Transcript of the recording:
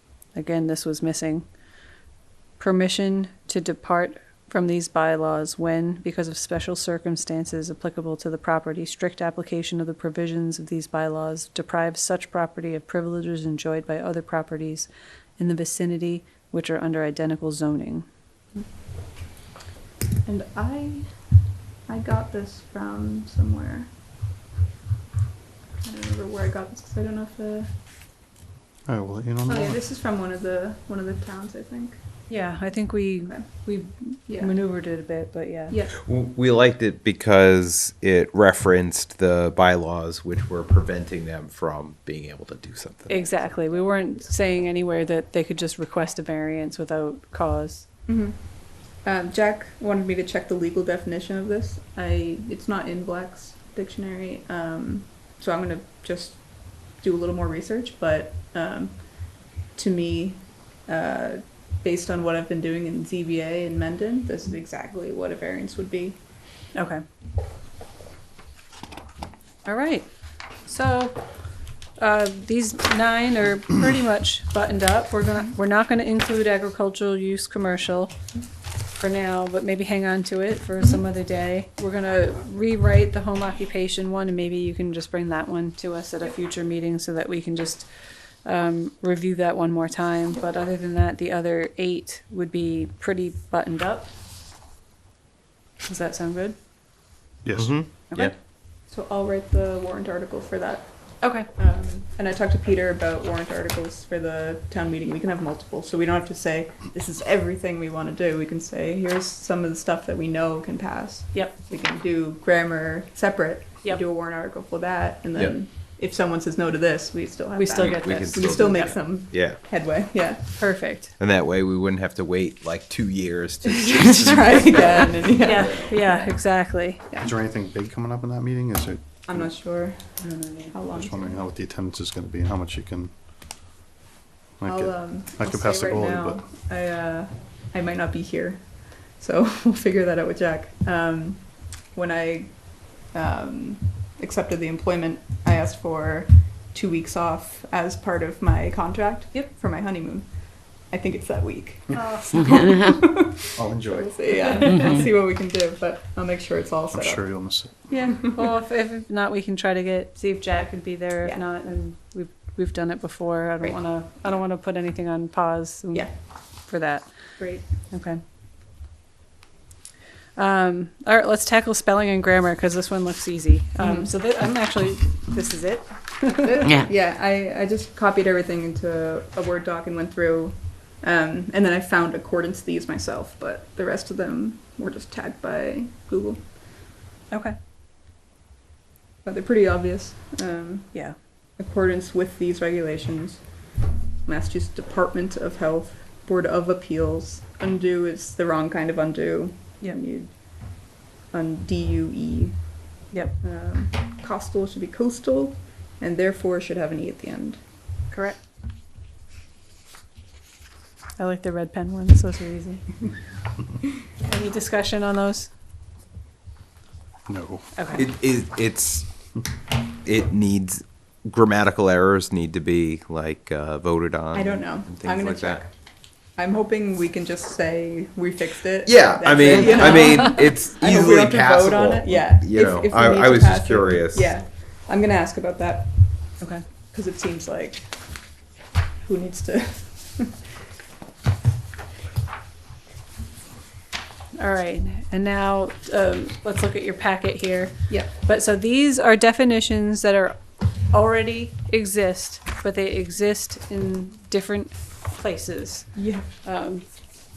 again, this was missing. Permission to depart from these bylaws when, because of special circumstances applicable to the property, strict application of the provisions of these bylaws deprives such property of privileges enjoyed by other properties in the vicinity which are under identical zoning. And I, I got this from somewhere. I don't remember where I got this because I don't know if the. All right, we'll let you know. in the Oh yeah, morning. this is from one of the one of the towns I think. Yeah, I think we, Okay. we Yeah. maneuvered it a bit, but yeah. Yeah. W- We liked it because it referenced the bylaws, which were preventing them from being able to do something. Exactly, we weren't saying anywhere that they could just request a variance without cause. hmm Um, Jack wanted me to check the legal definition of this. I it's not in Black's dictionary, um, so I'm gonna just do a little more research. But um, to me, uh, based on what I've been doing in ZBA and Mendon, this is exactly what a variance would be. Okay. All right, so, uh, these nine are pretty much buttoned up. We're gonna, we're not gonna include agricultural use commercial for now, but maybe hang on to it for some other day. We're gonna rewrite the home occupation one, and maybe you can just bring that one to us at a future meeting so that we can just, um, review that one more time. But other than that, the other eight would be pretty buttoned up. Does that sound good? Yes. Mhm. Okay. Yeah. So I'll write the warrant article for that. Okay. Um, and I talked to Peter about warrant articles for the town meeting. We can have multiple, so we don't have to say this is everything we want to do. We can say here's some of the stuff that we know can pass. Yep. We can do grammar separate. We Yep. Do a warrant article for that, and then if someone says no to this, we still have. We that. still We- get we this. We Still can still do make that. some Yeah. headway. Yeah. Perfect. And that way we wouldn't have to wait like two years to. Just try again. and- yeah. Yeah, yeah, exactly. Is there anything big coming up in that meeting? Is it, I'm not sure I don't know, yeah. how I'm long. just wondering how what the attendance is gonna be and how much you can. like, I'll, it- um, I I'll could pass say the right goalie, now, I, uh, I might not be here, so we'll figure that out with Jack. Um, when I um, accepted the employment, I asked for two weeks off as part of my contract. Yep. For my honeymoon. I think it's that week. I'll enjoy. We'll see, yeah. we'll see what we can do, but I'll make sure it's all I'm set up. sure you'll miss it. Yeah, well, if, if not, we can try to get, see if Jack could be there. If Yeah. not, and we've, we've done it before. I don't Great. wanna, I don't wanna put anything on pause and- Yeah. for that. Great. Okay. Um, all right, let's tackle spelling and grammar, cause this one looks easy. Mm-hmm. Um, so thi- I'm actually, this is it. yeah. I, I just copied everything into a Word doc and went through. Um, and then I found accordance these myself, but the rest of them were just tagged by Google. Okay. But they're pretty obvious. Um, Yeah. accordance with these regulations, Massachusetts Department of Health, Board of Appeals, undo is the wrong kind of undo. Yep. You- Un D-U-E. Yep. Um, coastal should be coastal, and therefore should have an E at the end. Correct. I like the red pen ones, those are easy. Any discussion on those? No. Okay. It, it, it's, it needs, grammatical errors need to be like uh, voted on. I don't know. and things I'm gonna like check. that. I'm hoping we can just say we fixed it. Yeah, I That's mean, it, you I know? mean, it's I hope we easily don't have to vote on passable. it. Yeah. You if- know, if we I- need I to was just pass it. curious. Yeah, I'm gonna ask about that Okay. because it seems like who needs to? All right, and now, um, let's look at your packet here. Yeah. But so these are definitions that are already exist, but they exist in different places. Yeah. Um,